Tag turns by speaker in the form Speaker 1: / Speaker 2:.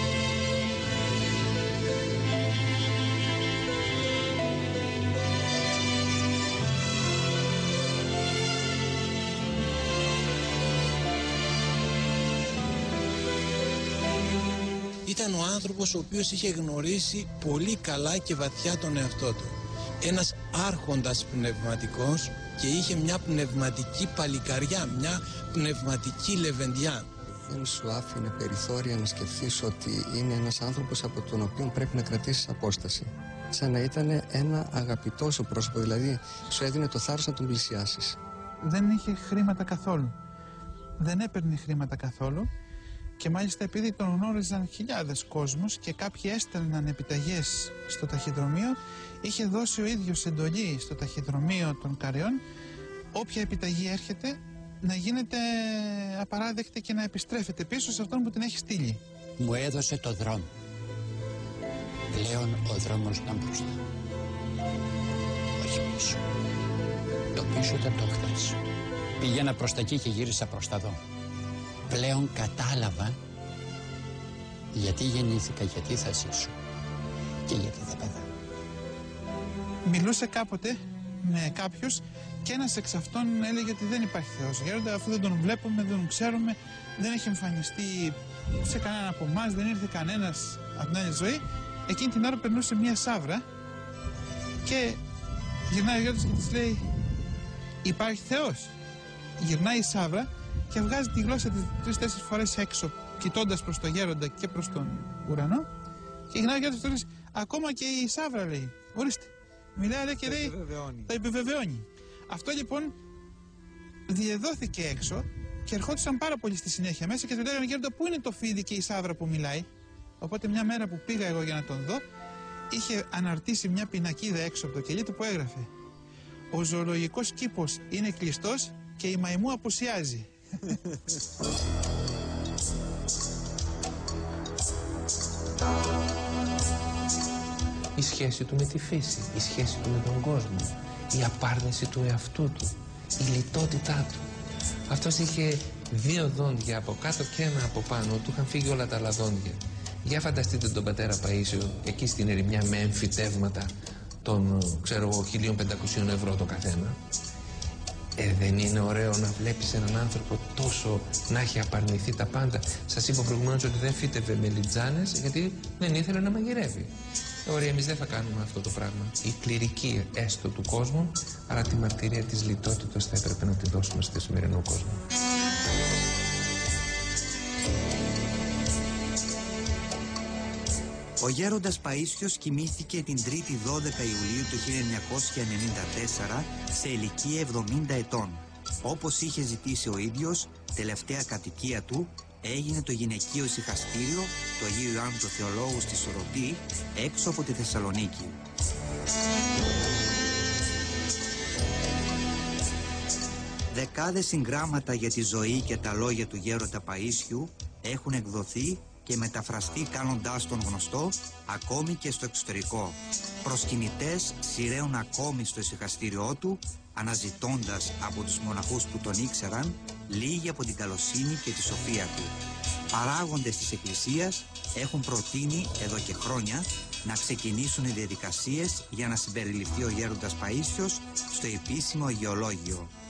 Speaker 1: ήταν ο άνθρωπος ο οποίος είχε γνωρίσει πολύ καλά και βαθιά τον εαυτό του. Ένας άρχοντας πνευματικός και είχε μια πνευματική παλικαριά, μια πνευματική λεβεντιά.
Speaker 2: Δεν σου άφηνε περιθώρια να σκεφτείς ότι είναι ένας άνθρωπος από τον οποίο πρέπει να κρατήσεις απόσταση. Σαν να ήταν ένα αγαπητό σου πρόσωπο, δηλαδή σου έδινε το θάρρος να τον πλησιάσεις.
Speaker 3: Δεν είχε χρήματα καθόλου. Δεν έπαιρνε χρήματα καθόλου και μάλιστα επειδή τον γνώριζαν χιλιάδες κόσμος και κάποιοι έστελναν επιταγές στο ταχυδρομείο, είχε δώσει ο ίδιος εντολή στο ταχυδρομείο των Καρεών όποια επιταγή έρχεται να γίνεται απαράδεκτη και να επιστρέφεται πίσω σε αυτόν που την έχει στείλει.
Speaker 4: Μου έδωσε το δρόμο. Πλέον ο δρόμος ήταν μπροστά. Όχι πίσω. Το πίσω ήταν το χθες. Πήγαινα προς τα εκεί και γύρισα προς τα εδώ πλέον κατάλαβα γιατί γεννήθηκα, γιατί θα ζήσω και γιατί θα πεθάνω.
Speaker 3: Μιλούσε κάποτε με κάποιους και ένας εξ αυτών έλεγε ότι δεν υπάρχει Θεός Γέροντα αφού δεν τον βλέπουμε, δεν τον ξέρουμε δεν έχει εμφανιστεί σε κανέναν από εμάς, δεν ήρθε κανένας από την άλλη ζωή εκείνη την ώρα περνούσε μια σάβρα και γυρνάει ο Γέροντας και της λέει υπάρχει Θεός γυρνάει η σάβρα και βγάζει τη γλώσσα της τρει-τέσσερι φορές έξω, κοιτώντας προς το γέροντα και προς τον ουρανό. Και γυρνάει και του ακόμα και η Σάβρα λέει. Ορίστε. Μιλάει λέει, και λέει.
Speaker 5: Επιβεβαιώνει.
Speaker 3: Τα επιβεβαιώνει. Αυτό λοιπόν διεδόθηκε έξω και ερχόντουσαν πάρα πολύ στη συνέχεια μέσα και τους λέγανε Γέροντα, πού είναι το φίδι και η Σάβρα που μιλάει; Οπότε μια μέρα που πήγα εγώ για να τον δω, είχε αναρτήσει μια πινακίδα έξω από το κελί του που έγραφε Ο ζωολογικός κήπος είναι κλειστός και η μαϊμού απουσιάζει.
Speaker 6: Η σχέση του με τη φύση, η σχέση του με τον κόσμο, η απάρνηση του εαυτού του, η λιτότητά του. Αυτός είχε δύο δόντια από κάτω και ένα από πάνω, του είχαν φύγει όλα τα άλλα δόντια. Για φανταστείτε τον πατέρα Παΐσιο εκεί στην ερημιά με εμφυτεύματα των, ξέρω εγώ, 1500 ευρώ το καθένα. Ε, δεν είναι ωραίο να βλέπεις έναν άνθρωπο τόσο να έχει απαρνηθεί τα πάντα. Σας είπα προηγουμένως ότι δεν φύτευε με λιτζάνες γιατί δεν ήθελε να μαγειρεύει. Ε, ωραία, εμείς δεν θα κάνουμε αυτό το πράγμα. Η κληρική έστω του κόσμου, αλλά τη μαρτυρία της λιτότητας θα έπρεπε να τη δώσουμε στο σημερινό κόσμο.
Speaker 5: Ο γέροντας Παΐσιος κοιμήθηκε την 3η 12 Ιουλίου του 1994 σε ηλικία 70 ετών. Όπως είχε ζητήσει ο ίδιος, τελευταία κατοικία του έγινε το γυναικείο ησυχαστήριο του Αγίου Ιωάννου του Θεολόγου στη Σορωτή, έξω από τη Θεσσαλονίκη. Δεκάδες συγγράμματα για τη ζωή και τα λόγια του γέροντα Παΐσιου έχουν εκδοθεί και μεταφραστεί κάνοντάς τον γνωστό ακόμη και στο εξωτερικό. Προσκυνητές σειραίουν ακόμη στο ησυχαστήριό του αναζητώντας από τους μοναχούς που τον ήξεραν λίγη από την καλοσύνη και τη σοφία του. Παράγοντες της Εκκλησίας έχουν προτείνει εδώ και χρόνια να ξεκινήσουν οι διαδικασίες για να συμπεριληφθεί ο γέροντας Παΐσιος στο επίσημο αγιολόγιο.